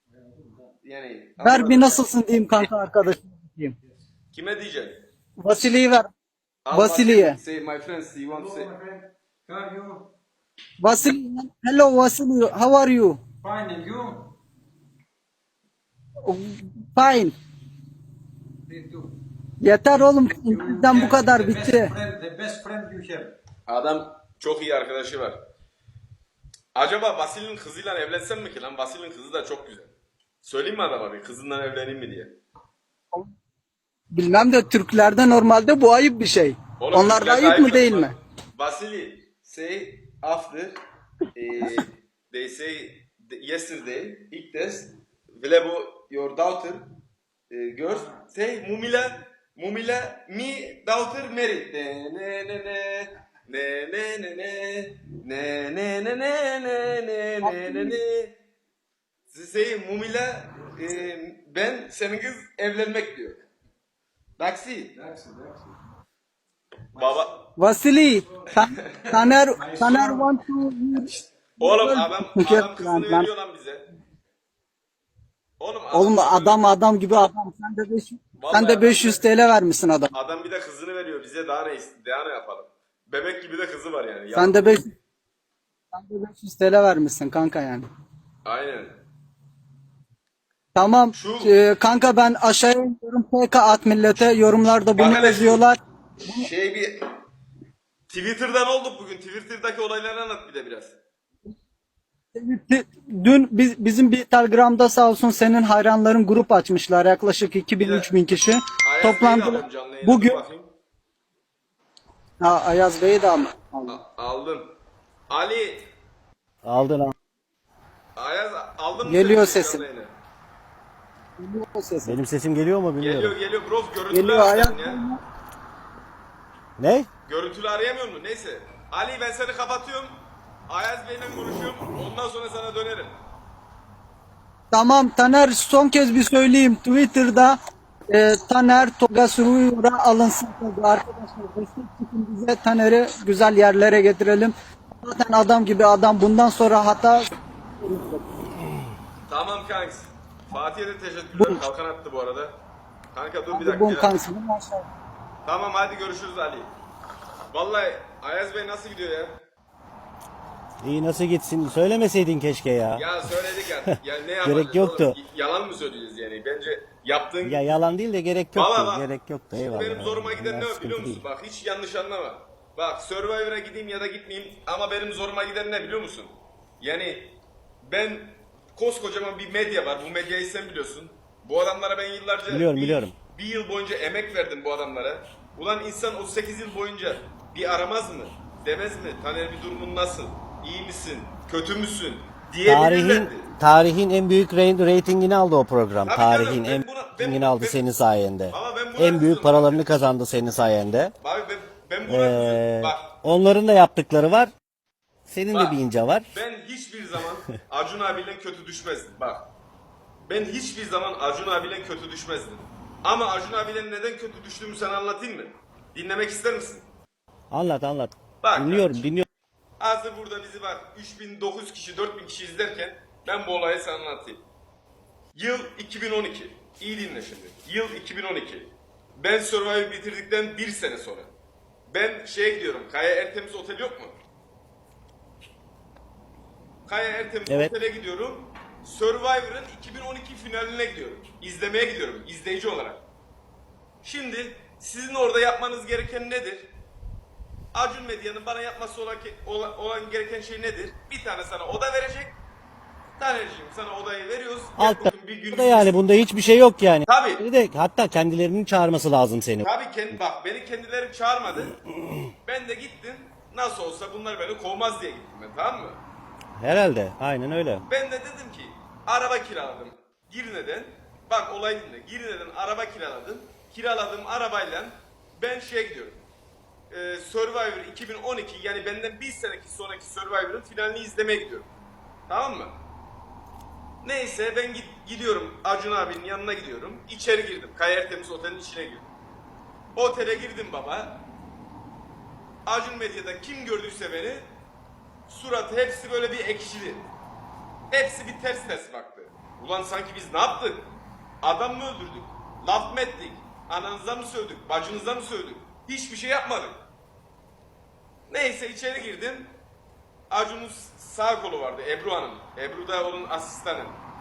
Yani Ver bir nasılsın diyeyim kanka arkadaşım. diyeyim. Kime diyeceksin? Vasili'yi ver. Al Vasili'ye. Say my friends, you want to say? How are you? Vasili. Hello Vasili. How are you? Fine, and you? Fine. Did you? Yeter oğlum. İngilizcem bu kadar the best bitti. friend- The best friend you have. Adam çok iyi arkadaşı var. Acaba Vasil'in kızıyla evlensem mi ki lan? Vasil'in kızı da çok güzel. Söyleyeyim mi adama bir kızından evleneyim mi diye? Bilmem de Türklerde normalde bu ayıp bir şey. Oğlum, Onlar da Türkler ayıp mı değil mi? Vasily, say after eh, they say yesterday ilk test Vlebo your daughter eh, girls say Mumila Mumila me daughter married ne ne ne ne ne ne ne ne ne ne ne ne ne ne ne ne Say Mumila eh, ben senin kız evlenmek diyor. Daksi. Baba Vasili. Tan- Taner Taner want to Oğlum adam, adam kızını lan, lan. veriyor lan bize. Oğlum adam, Oğlum adam adam gibi adam. Sen de 500 Vallahi sen de 500 TL vermişsin adam. adam bir de kızını veriyor bize daha ne daha ne yapalım. Bebek gibi de kızı var yani. Ya- Sen de 5 sen de 500 TL vermişsin kanka yani. Aynen. Tamam. Şu- Ee, kanka ben aşağıya iniyorum. PK at millete. Yorumlarda bunu Arkadaş- yazıyorlar. Şey bir Twitter'dan olduk bugün. Twitter'daki olayları anlat bir de biraz. Dün biz, bizim bir Telegram'da sağ olsun senin hayranların grup açmışlar. Yaklaşık 2000-3000 kişi. Bey'i de alayım canlı yayına, Bugün bakayım. Ha, Ayaz Bey'i de al. aldım. Aldım. Ali Aldın al. Ayaz aldın mı? Geliyor sesini sesin. yayına? O. Benim sesim geliyor mu bilmiyorum. Geliyor geliyor bros görüntülü Geliyor, arayamıyorsun Ayaz. ya. Ne? Görüntülü arayamıyor mu? Neyse. Ali ben seni kapatıyorum. Ayaz Bey'le konuşuyorum. Ondan sonra sana dönerim. Tamam Taner son kez bir söyleyeyim. Twitter'da e, Taner Togasurura alınsın. tabii. Arkadaşlar destek çıkın bize Taner'i güzel yerlere getirelim. Zaten adam gibi adam bundan sonra hata Tamam kanks. Fatih'e de teşekkürler. Kalkan attı bu arada. Kanka dur bir dakika. kansın. Maşallah. Tamam hadi görüşürüz Ali. Vallahi Ayaz Bey nasıl gidiyor ya? İyi nasıl gitsin? Söylemeseydin keşke ya. Ya söyledik artık. Ya ne? Gerek yoktu. oğlum? Yalan mı söyleyeceğiz yani? Bence yaptığın Ya yalan değil de gerek yoktu. Valla bak, gerek yoktu. şimdi Eyvallah. benim zoruma giden ne biliyor musun? değil. Bak hiç yanlış anlama. Bak Survivor'a gideyim ya da gitmeyeyim ama benim zoruma giden ne biliyor musun? Yani ben koskocaman bir medya var. Bu medyayı sen biliyorsun. Bu adamlara ben yıllarca Biliyorum, bir, biliyorum. bir yıl boyunca emek verdim bu adamlara. Ulan insan 38 yıl boyunca bir aramaz mı? Demez mi? Taner bir durumun nasıl? İyi misin? Kötü müsün? Tarihin tarihin en büyük reytingini aldı o program. Tabii tarihin canım, ben en buna- ben reytingini buna- aldı ben- senin sayende. Ben En büyük paralarını kazandı senin sayende. Abi ben, ben buna Ee. Bak onların da yaptıkları var. Senin Bak, de bir ince var. Ben hiçbir zaman Acun abiyle kötü düşmezdim. Bak. Ben hiçbir zaman Acun abiyle kötü düşmezdim. Ama Acun abiyle neden kötü düştüğümü sana anlatayım mı? Dinlemek ister misin? Anlat anlat. Bak dinliyorum kardeşim. dinliyorum. Hazır burada bizi var 3009 kişi 4000 kişi izlerken ben bu olayı sana anlatayım. Yıl 2012. İyi dinle şimdi. Yıl 2012. Ben Survivor bitirdikten bir sene sonra. Ben şeye gidiyorum. Kaya Ertemiz Otel yok mu? Kaya Ertemiz Evet. Otel'e gidiyorum. Survivor'ın 2012 finaline gidiyorum. İzlemeye gidiyorum. izleyici olarak. Şimdi sizin orada yapmanız gereken nedir? Acun Medya'nın bana yapması olan, olan, olan gereken şey nedir? Bir tane sana oda verecek. Taner'cim sana odayı veriyoruz. Altta bugün bir gün da yani bunda hiçbir şey yok yani. Tabii. Bir de hatta kendilerinin çağırması lazım seni. Tabii kendi, bak beni kendileri çağırmadı. ben de gittim. Nasıl olsa bunlar beni kovmaz diye gittim ben tamam mı? Herhalde. Aynen öyle. Ben de dedim ki araba kiraladım Girne'den. Bak olay dinle. Girne'den araba kiraladım. Kiraladığım arabayla ben şeye gidiyorum. Ee, Survivor 2012 yani benden bir seneki sonraki Survivor'ın finalini izlemeye gidiyorum. Tamam mı? Neyse ben git, gidiyorum Acun abinin yanına gidiyorum. İçeri girdim. Kaya Otel'in içine girdim. Otele girdim baba. Acun Medya'da kim gördüyse beni surat hepsi böyle bir ekşili. Hepsi bir ters ters baktı. Ulan sanki biz ne yaptık? Adam mı öldürdük? Laf mı ettik? Ananıza mı sövdük? Bacınıza mı sövdük? Hiçbir şey yapmadık. Neyse içeri girdim. Acun'un sağ kolu vardı Ebru Hanım. Ebru da onun asistanı.